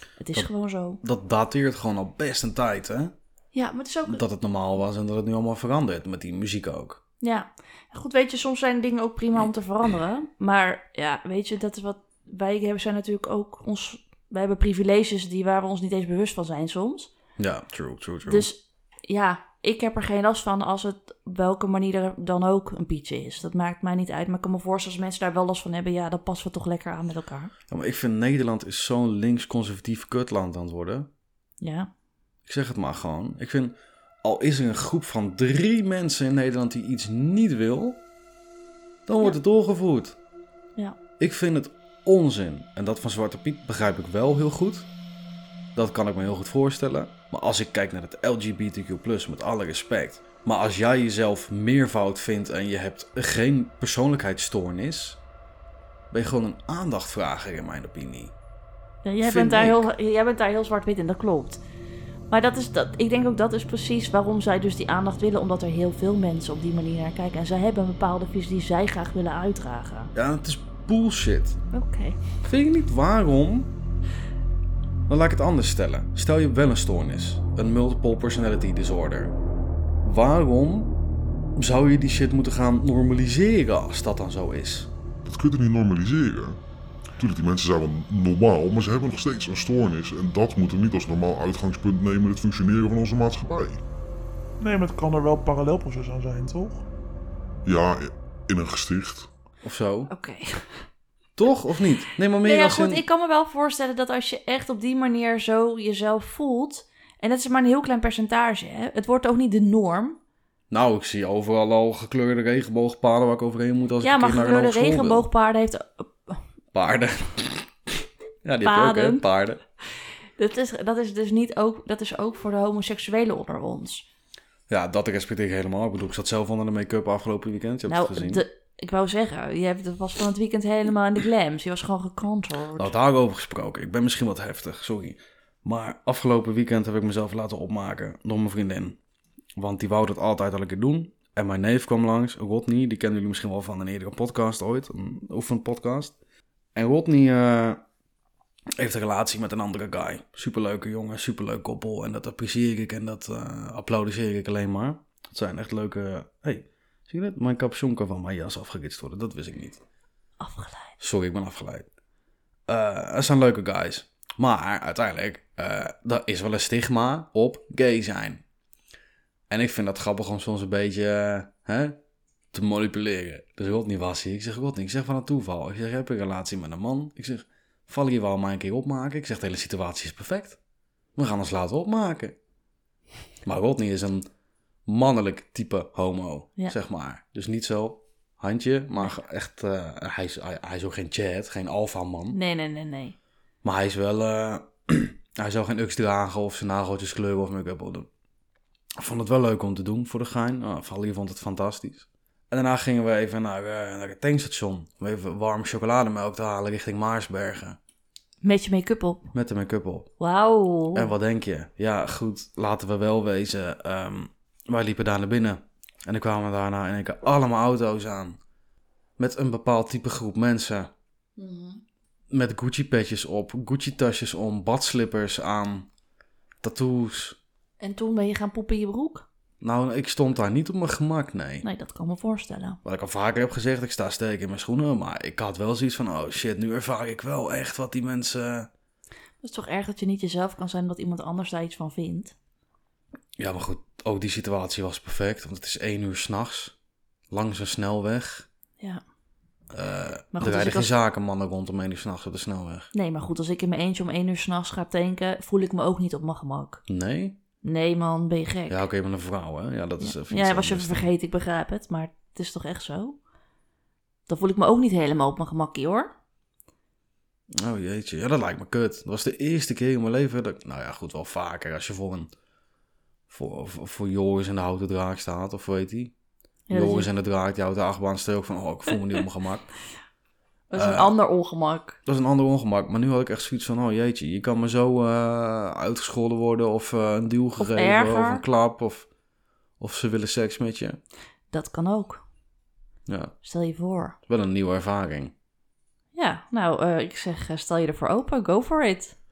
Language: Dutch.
Het is Dat- gewoon zo. Dat dateert gewoon al best een tijd, hè? Ja, maar het is ook... Dat het normaal was en dat het nu allemaal verandert. Met die muziek ook. Ja. Goed, weet je, soms zijn dingen ook prima om te veranderen. Maar ja, weet je, dat is wat... Wij hebben zijn natuurlijk ook ons... Wij hebben privileges die waar we ons niet eens bewust van zijn soms. Ja, true, true, true. Dus ja, ik heb er geen last van als het op welke manier er dan ook een pietje is. Dat maakt mij niet uit. Maar ik kan me voorstellen als mensen daar wel last van hebben. Ja, dan passen we toch lekker aan met elkaar. Ja, maar ik vind Nederland is zo'n links-conservatief kutland aan het worden. Ja. Ik zeg het maar gewoon. Ik vind, al is er een groep van drie mensen in Nederland die iets niet wil, dan wordt Ja. het doorgevoerd. Ja. Ik vind het onzin. En dat van Zwarte Piet begrijp ik wel heel goed. Dat kan ik me heel goed voorstellen. Maar als ik kijk naar het LGBTQ+, met alle respect. Maar als jij jezelf meervoud vindt en je hebt geen persoonlijkheidsstoornis... ben je gewoon een aandachtvrager in mijn opinie. Ja, jij, Vind bent daar ik. heel, jij bent daar heel zwart-wit in, dat klopt. Maar dat is, dat, ik denk ook dat is precies waarom zij dus die aandacht willen. Omdat er heel veel mensen op die manier naar kijken. En zij hebben een bepaalde visie die zij graag willen uitdragen. Ja, het is bullshit. Oké. Vind je niet waarom? Dan laat ik het anders stellen. Stel je hebt wel een stoornis, een multiple personality disorder. Waarom zou je die shit moeten gaan normaliseren als dat dan zo is? Dat kun je niet normaliseren. Tuurlijk, die mensen zijn wel normaal, maar ze hebben nog steeds een stoornis. En dat moeten we niet als normaal uitgangspunt nemen in het functioneren van onze maatschappij. Nee, maar het kan er wel een parallelproces aan zijn, toch? Ja, in een gesticht. Of zo? Oké. Toch of niet? Nee, maar meer Nee, ja, als goed. een- Ik kan me wel voorstellen dat als je echt op die manier zo jezelf voelt. En dat is maar een heel klein percentage. Hè? Het wordt ook niet de norm. Nou, ik zie overal al gekleurde regenboogpaden waar ik overheen moet als Ja, ik een maar keer naar een gekleurde hogeschool wil. regenboogpaarden heeft Paarden. ja, die heb je ook, hè? Paden. Paarden. Dat is, dat is dus niet ook, dat is ook voor de homoseksuelen onder ons. Ja, dat respecteer ik helemaal. Ik bedoel, ik zat zelf onder de make-up afgelopen weekend. Je hebt het nou, gezien. de, ik wou zeggen, je hebt, dat was van het weekend helemaal in de glams. Je was gewoon gekanteld. Nou, daarover gesproken. Ik ben misschien wat heftig, sorry. Maar afgelopen weekend heb ik mezelf laten opmaken door mijn vriendin. Want die wou dat altijd al een keer doen. En mijn neef kwam langs, Rodney. Die kennen jullie misschien wel van een eerdere podcast ooit. Een oefenpodcast. En Rodney eh, heeft een relatie met een andere guy. Superleuke jongen, superleuk koppel. En dat apprecieer ik en dat eh applaudisseer ik alleen maar. Dat zijn echt leuke... hey, zie je dat? Mijn capuchon kan van mijn jas afgeritst worden. Dat wist ik niet. Afgeleid. Sorry, ik ben afgeleid. Eh het zijn leuke guys. Maar uiteindelijk, eh er is wel een stigma op gay zijn. En ik vind dat grappig om soms een beetje eh, hè, te manipuleren. Dus Rodney was hier. Ik zeg, Rodney, ik zeg van een toeval. Ik zeg, heb ik een relatie met een man? Ik zeg, val je wel maar een keer opmaken? Ik zeg, de hele situatie is perfect. We gaan ons laten opmaken. Maar Rodney is een mannelijk type homo, Ja. zeg maar. Dus niet zo handje, maar ge- echt... eh, hij, is, hij, hij is ook geen Chad, geen alfa man. Nee, nee, nee, nee. Maar hij is wel. eh, hij zou geen UX dragen of zijn nageltjes kleuren of make-up op doen. Ik vond het wel leuk om te doen voor de gein. Ah, Valie vond het fantastisch. En daarna gingen we even naar, eh, naar het tankstation. Om even warm chocolademelk te halen richting Maarsbergen. Met je make-up op. Met de make-up op. Wauw. En wat denk je? Ja, goed, laten we wel wezen. ehm, wij liepen daar naar binnen. En er kwamen daarna in één keer allemaal auto's aan. Met een bepaald type groep mensen. Met Gucci-petjes op, Gucci-tasjes om, badslippers aan, tattoos. En toen ben je gaan poepen in je broek. Nou, ik stond daar niet op mijn gemak, nee. Nee, dat kan me voorstellen. Wat ik al vaker heb gezegd, ik sta sterk in mijn schoenen. Maar ik had wel zoiets van, oh shit, nu ervaar ik wel echt wat die mensen... Het is toch erg dat je niet jezelf kan zijn omdat iemand anders daar iets van vindt. Ja, maar goed, ook die situatie was perfect. Want het is één uur s'nachts, langs een snelweg. Ja. Eh als er rijden ik geen als- zakenmannen rond om één uur s'nachts op de snelweg. Nee, maar goed, als ik in mijn eentje om één uur s'nachts ga tanken, voel ik me ook niet op mijn gemak. Nee? Nee man, ben je gek. Ja, oké, maar een vrouw, hè? Ja, dat is eh, even Ja, iets hij was je anders. vergeten, ik begrijp het, maar het is toch echt zo? Dan voel ik me ook niet helemaal op mijn gemakkie hoor. Oh jeetje, ja, dat lijkt me kut. Dat was de eerste keer in mijn leven dat ik- nou ja, goed, wel vaker als je voor een, voor, voor, voor Joris en de houten draak staat, of hoe heet die? Ja, dat Joris is- en de draak, die houten achtbaan, stel ook van, oh, ik voel me niet op mijn gemak. dat is een eh, ander ongemak. Dat is een ander ongemak, maar nu had ik echt zoiets van, oh jeetje, je kan maar zo eh, uitgescholden worden, of eh, een duw gegeven, of, erger. een klap, of, of ze willen seks met je. Dat kan ook. Ja, het Stel je voor. is wel een nieuwe ervaring. Ja, nou, eh, ik zeg, eh, stel je ervoor open, go for it.